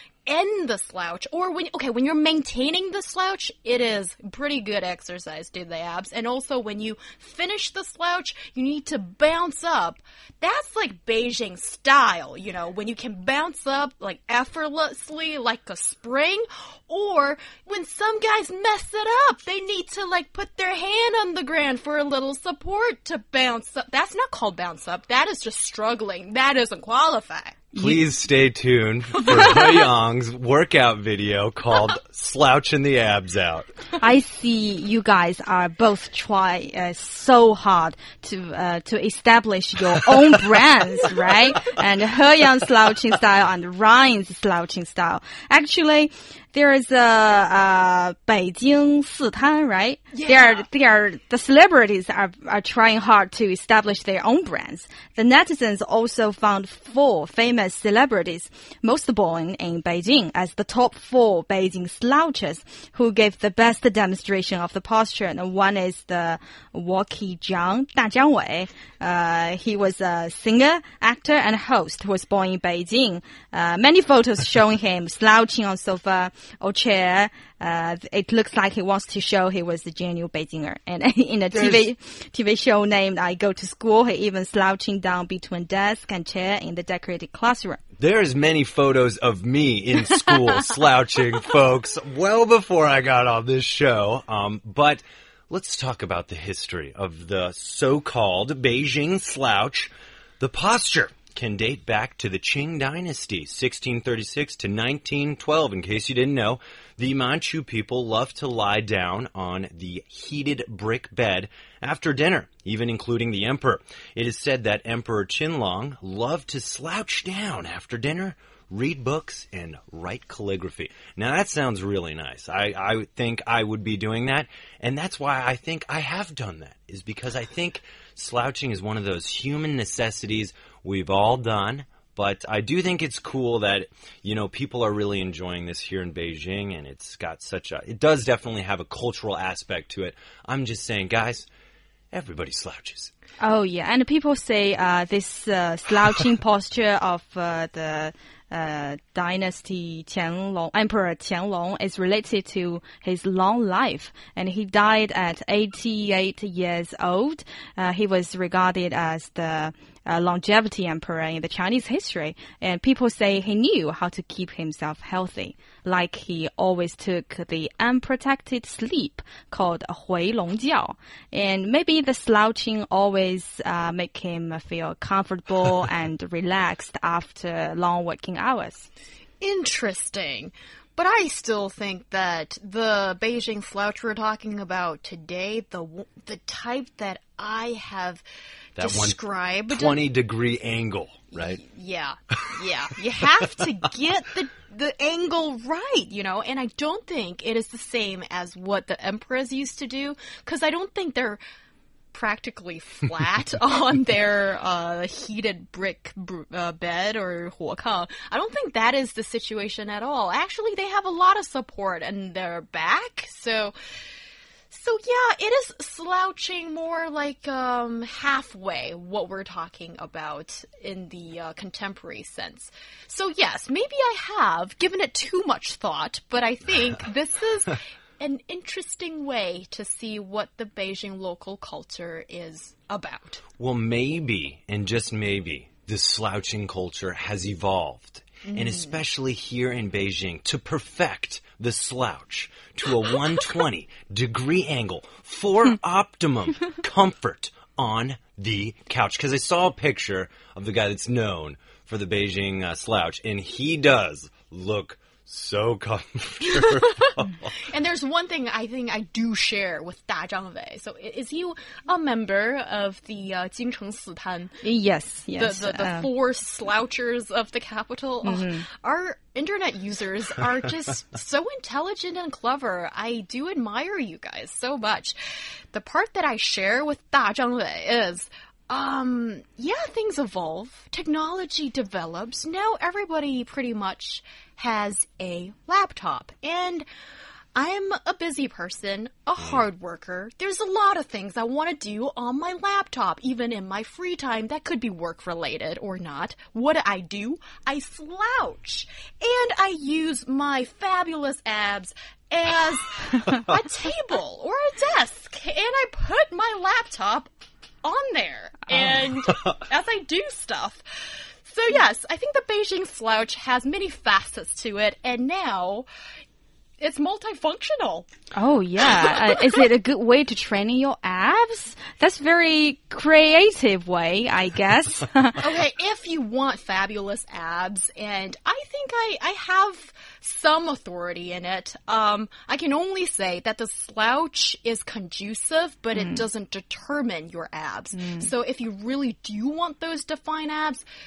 end the slouch or when okay when you're maintaining the slouch it is pretty good exercise to the abs. And also when you finish the slouch you need to bounce up. That's like beijing style you know when you can bounce up like effortlessly like a spring or when some guys mess it up they need to like put their hand on the ground for a little support to bounce up. That's not called bounce up. That is just struggling. That doesn't qualify Please stay tuned for Yang's workout video called Slouching the Abs Out. I see you guys are both try uh, so hard to uh, to establish your own brands, right? And Heyang slouching style and Ryan's slouching style. Actually, there is a uh, Beijing Sitan, right? They are they are the celebrities are are trying hard to establish their own brands. The netizens also found four famous celebrities, most born in Beijing, as the top four Beijing slouches who gave the best demonstration of the posture. And one is the Wowkie Zhang, Da Zhangwei. Uh, he was a singer, actor, and host who was born in Beijing. Uh, many photos showing him slouching on sofa or chair. Uh, it looks like he wants to show he was a genuine Beijinger. And in a TV TV show named "I Go to School," he even slouching down between desk and chair in the decorated classroom. There's many photos of me in school slouching, folks, well before I got on this show. Um, but let's talk about the history of the so-called Beijing slouch. The posture can date back to the Qing Dynasty, 1636 to 1912. In case you didn't know, the Manchu people loved to lie down on the heated brick bed after dinner, even including the emperor. It is said that Emperor Qianlong loved to slouch down after dinner, read books, and write calligraphy. Now that sounds really nice. I, I think I would be doing that, and that's why I think I have done that, is because I think slouching is one of those human necessities we've all done. But I do think it's cool that, you know, people are really enjoying this here in Beijing and it's got such a, it does definitely have a cultural aspect to it. I'm just saying, guys, everybody slouches. Oh yeah, and people say uh, this uh, slouching posture of uh, the uh, dynasty Qianlong, Emperor Qianlong, is related to his long life, and he died at 88 years old. Uh, he was regarded as the uh, longevity emperor in the Chinese history, and people say he knew how to keep himself healthy, like he always took the unprotected sleep called Hui Long Jiao, and maybe the slouching always uh, make him feel comfortable and relaxed after long working hours. Interesting. But I still think that the Beijing slouch we're talking about today, the the type that I have That one described, 20 degree angle, right? yeah, yeah, you have to get the the angle right, you know. And I don't think it is the same as what the emperors used to do, because I don't think they're practically flat on their uh, heated brick br- uh, bed or huokang. I don't think that is the situation at all. Actually, they have a lot of support in their back, so. So yeah, it is slouching more like um, halfway what we're talking about in the uh, contemporary sense. So yes, maybe I have given it too much thought, but I think this is an interesting way to see what the Beijing local culture is about. Well, maybe, and just maybe, the slouching culture has evolved. And especially here in Beijing, to perfect the slouch to a 120 degree angle for optimum comfort on the couch. Because I saw a picture of the guy that's known for the Beijing uh, slouch, and he does look so comfortable. and there's one thing I think I do share with Da Zhangwei. So is he a member of the uh, Jingcheng Sitan? Yes, yes. The, the, the uh, four slouchers of the capital. Mm -hmm. oh, our internet users are just so intelligent and clever. I do admire you guys so much. The part that I share with Da Zhangwei is um, yeah, things evolve. Technology develops. Now everybody pretty much has a laptop. And I'm a busy person, a mm. hard worker. There's a lot of things I want to do on my laptop, even in my free time that could be work related or not. What do I do? I slouch. And I use my fabulous abs as a table or a desk. And I put my laptop on there oh. and as I do stuff. So yes, I think the Beijing slouch has many facets to it, and now it's multifunctional. Oh yeah, uh, is it a good way to train your abs? That's very creative way, I guess. okay, if you want fabulous abs, and I think I I have some authority in it. Um, I can only say that the slouch is conducive, but mm. it doesn't determine your abs. Mm. So if you really do want those defined abs